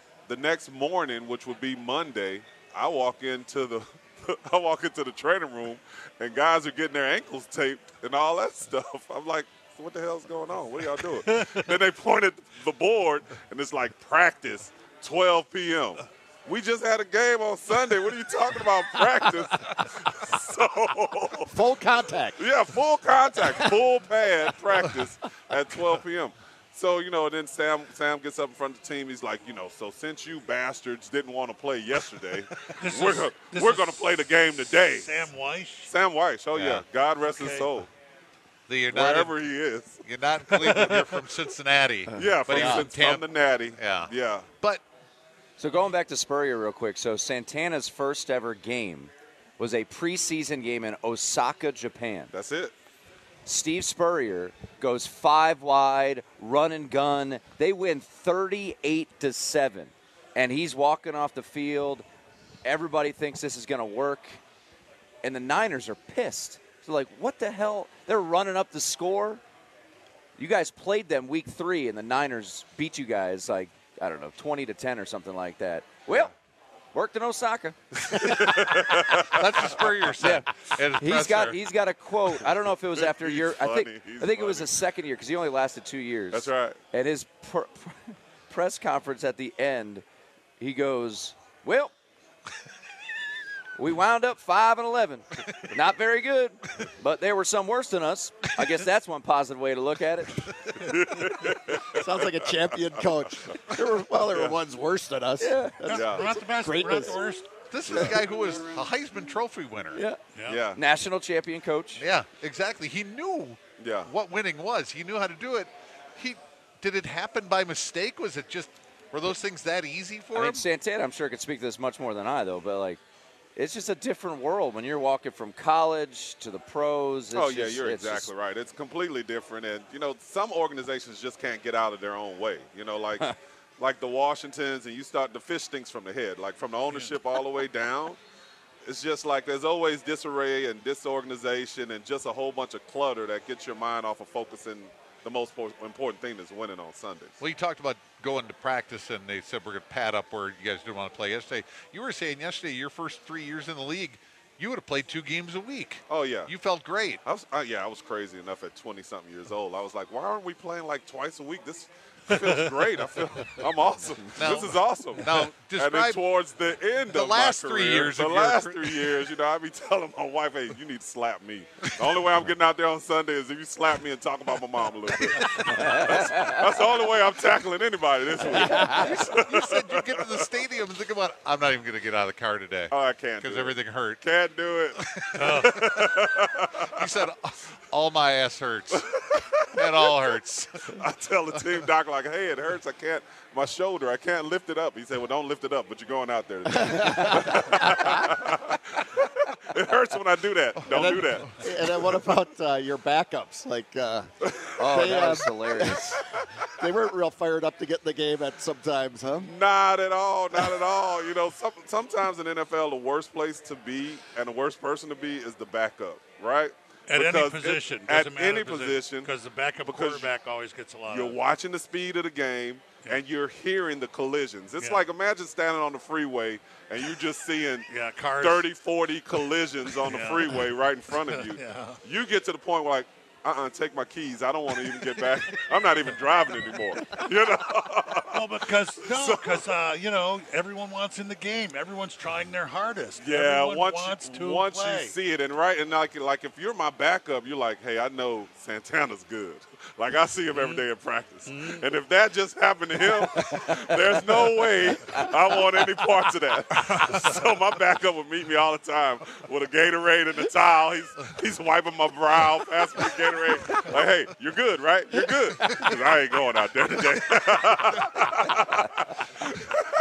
the next morning, which would be Monday, I walk into the I walk into the training room, and guys are getting their ankles taped and all that stuff. I'm like, what the hell's going on? What are y'all doing? then they pointed the board, and it's like practice, 12 p.m. We just had a game on Sunday. What are you talking about practice? so Full contact. yeah, full contact, full pad practice at 12 p.m. So you know, then Sam Sam gets up in front of the team. He's like, you know, so since you bastards didn't want to play yesterday, This we're is- gonna, this we're is- gonna play the game today. Sam, Sam Weish. Weiss. Oh yeah, Yeah. God rest his Okay. soul. The, you're not in- Wherever he is. You're not in Cleveland. you're from Cincinnati. Yeah, but from, he's the- in from Tampa. the Natty. Yeah. yeah. but So going back to Spurrier real quick. So Santana's first ever game was a preseason game in Osaka, Japan. That's it. Steve Spurrier goes five wide, run and gun. They win 38 to 7. And he's walking off the field. Everybody thinks this is going to work. And the Niners are pissed. So, like, what the hell? They're running up the score. You guys played them week three, and the Niners beat you guys, like, I don't know, 20 to 10 or something like that. Well, worked in Osaka. that's what Spurrier said. Yeah. He's got he's got a quote. I don't know if it was after He's your. I think funny. He's I think it was funny. the second year because he only lasted two years. That's right. At his pr- pr- press conference at the end, he goes, "Well, we wound up five and eleven. Not very good, but there were some worse than us. I guess that's one positive way to look at it. Sounds like a champion coach. There were, well, there were ones worse than us. Yeah. We're not the best. We're not greatness. the worst. this is a guy who was a Heisman Trophy winner. Yeah, Yeah. Yeah. national champion coach. Yeah, exactly. He knew Yeah. what winning was. He knew how to do it. He did it happen by mistake? Was it just were those things that easy for I him? mean, Santana, I'm sure could speak to this much more than I, though. But like, it's just a different world when you're walking from college to the pros. It's Oh yeah, just- you're it's exactly just- right. It's completely different, and you know some organizations just can't get out of their own way. You know, like like the Washingtons, and you start to fish things from the head, like from the ownership all the way down. It's just like there's always disarray and disorganization, and just a whole bunch of clutter that gets your mind off of focusing the most po- important thing that's winning on Sundays. well, you talked about going to practice, and they said we're going to pad up where you guys didn't want to play yesterday. You were saying yesterday, your first three years in the league, you would have played two games a week. Oh yeah, You felt great. I was, uh, yeah, I was crazy enough at 20 something years old. I was like, why aren't we playing like twice a week? This feels great. I feel I'm awesome. Now- this is awesome. now, and then describe- towards the end the of my last three career, years the of your last career. three years, you know, I be telling my wife, hey, you need to slap me. The only way I'm getting out there on Sunday is if you slap me and talk about my mom a little bit. that's, that's the only way I'm tackling anybody this week. you said you get to the stadium and think about, I'm not even going to get out of the car today Oh, I can't. because do it. everything hurt. Can't do it. He said, "All my ass hurts. it all hurts." I tell the team doc like, hey, it hurts. I can't. My shoulder. I can't lift it up. He said, well, don't lift it up, but you're going out there. today." it hurts when I do that. Don't do that. And then what about uh, your backups? Like, uh, Oh, They, that uh, was hilarious. they weren't real fired up to get in the game at sometimes, huh? Not at all. Not at all. You know, some, sometimes in NFL, the worst place to be and the worst person to be is the backup, right? At any Because it- position. at doesn't matter any the uh, position, Because the backup because quarterback always gets a lot You're of watching the speed of the game and you're hearing the collisions. It's Yeah. like imagine standing on the freeway and you just seeing Yeah, cars. 30, 40 collisions on the Yeah. freeway right in front of you. Yeah. You get to the point where like, uh-uh, take my keys. I don't want to even get back. I'm not even driving anymore. You know? Well, because no, because uh, you know everyone wants in the game. Everyone's trying their hardest. Yeah, Everyone once wants you, to once play. you see it and right and like like if you're my backup, you're like, hey, I know Santana's good. Like I see him every day in practice, and if that just happened to him, there's no way I want any parts of that. so my backup would meet me all the time with a Gatorade and a towel. He's he's wiping my brow, passing me the Gatorade. Like, hey, you're good, right? You're good. 'Cause I ain't going out there today.